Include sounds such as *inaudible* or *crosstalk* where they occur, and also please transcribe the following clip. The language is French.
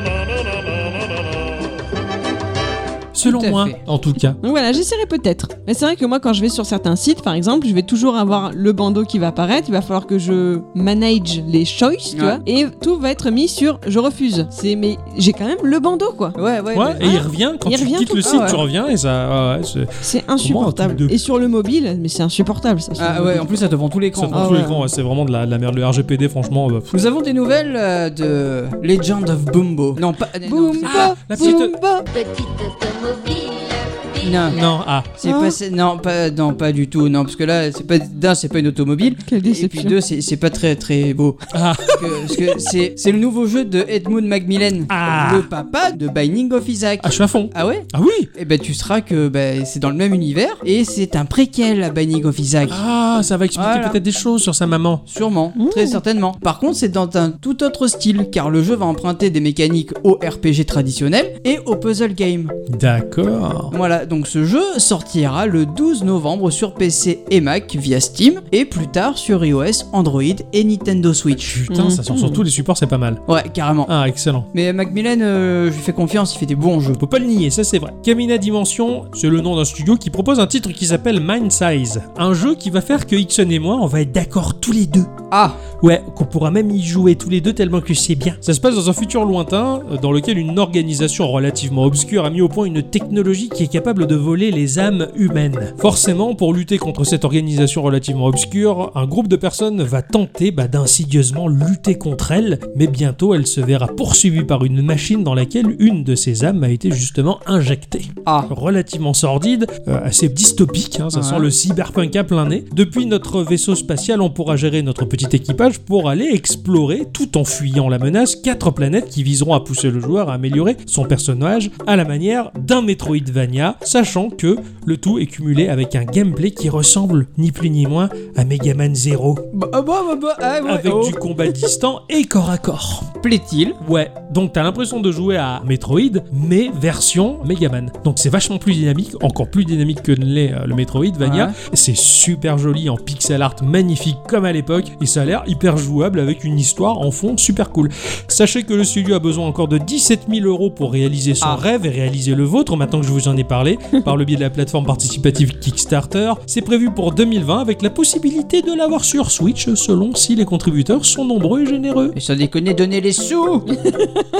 selon Tout à moi, fait. en tout cas. Donc voilà, j'essaierai peut-être. Mais c'est vrai que moi, quand je vais sur certains sites, par exemple, je vais toujours avoir le bandeau qui va apparaître. Il va falloir que je manage les choices, tu Ouais. vois. Et tout va être mis sur je refuse. C'est mais j'ai quand même le bandeau, quoi. Ouais, ouais. Ouais, mais- et il revient quand il tu revient quittes tout- le ah site, ouais. tu reviens et ça. ouais, ouais, c'est- C'est un truc insupportable. de- Et sur le mobile, mais c'est insupportable ça. sur le Ah ouais, mobile. en plus, ça te vend tout l'écran. ça prend Ah tout ouais. l'écran, ouais, c'est vraiment de la, de la merde. Le RGPD, franchement. bah, pff. Nous avons des nouvelles euh, de Legend of Bumbo. Non, pas. non, Boom, c'est- bah, Ah, la boom, petite- bah. Petite automobile. Non. Non, ah. C'est pas, c'est- non, pas, non, pas du tout. Non, parce que là, c'est pas, d'un, c'est pas une automobile. Quelle Et puis déception. deux, c'est c'est pas très très beau. Ah. Parce que- parce que c'est c'est le nouveau jeu de Edmund Macmillan, Ah. le papa de Binding of Isaac. Ah, je suis à fond. Ah ouais Ah oui Eh ben tu seras que ben, c'est dans le même univers et c'est un préquel à Binding of Isaac. Ah, ça va expliquer Voilà. peut-être des choses sur sa maman. Sûrement, Ouh. très certainement. Par contre, c'est dans un tout autre style, car le jeu va emprunter des mécaniques au RPG traditionnel et au puzzle game. D'accord. Voilà, donc ce jeu sortira le 12 novembre sur PC et Mac via Steam, et plus tard sur iOS, Android et Nintendo Switch. Putain, ça sort sur tous les supports, c'est pas mal. Ouais, carrément. Ah, excellent. Mais Macmillan, euh, je lui fais confiance, il fait des bons jeux. On peut pas le nier, ça c'est vrai. Kamina Dimension, c'est le nom d'un studio qui propose un titre qui s'appelle Mind Size. Un jeu qui va faire que Ixon et moi, on va être d'accord tous les deux. Ah, Ouais, qu'on pourra même y jouer tous les deux tellement que c'est bien. Ça se passe dans un futur lointain, euh, dans lequel une organisation relativement obscure a mis au point une technologie qui est capable de voler les âmes humaines. Forcément, pour lutter contre cette organisation relativement obscure, un groupe de personnes va tenter bah, d'insidieusement lutter contre elle, mais bientôt elle se verra poursuivie par une machine dans laquelle une de ses âmes a été justement injectée ah. relativement sordide, euh, assez dystopique, hein, ça Ouais. sent le cyberpunk à plein nez. Depuis notre vaisseau spatial, on pourra gérer notre petit équipage pour aller explorer, tout en fuyant la menace, quatre planètes qui viseront à pousser le joueur à améliorer son personnage à la manière d'un Metroidvania, sachant que le tout est cumulé avec un gameplay qui ressemble ni plus ni moins à Mega Man Zero, Bah, bah, bah, bah, ah, ouais, avec oh. du combat distant et corps à corps. Plaît-il Ouais, donc t'as l'impression de jouer à Metroid, mais version Megaman. Donc c'est vachement plus dynamique, encore plus dynamique que ne l'est euh, le Metroidvania. Ouais. C'est super joli en pixel art magnifique comme à l'époque, et ça a l'air hyper jouable avec une histoire en fond super cool. Sachez que le studio a besoin encore de 17 000 euros pour réaliser son Ah. rêve et réaliser le vôtre, maintenant que je vous en ai *laughs* parlé, par le biais de la plateforme participative Kickstarter. C'est prévu pour 2020 avec la possibilité de l'avoir sur Switch selon si les contributeurs sont nombreux et généreux. Mais sans déconner, donnez les sous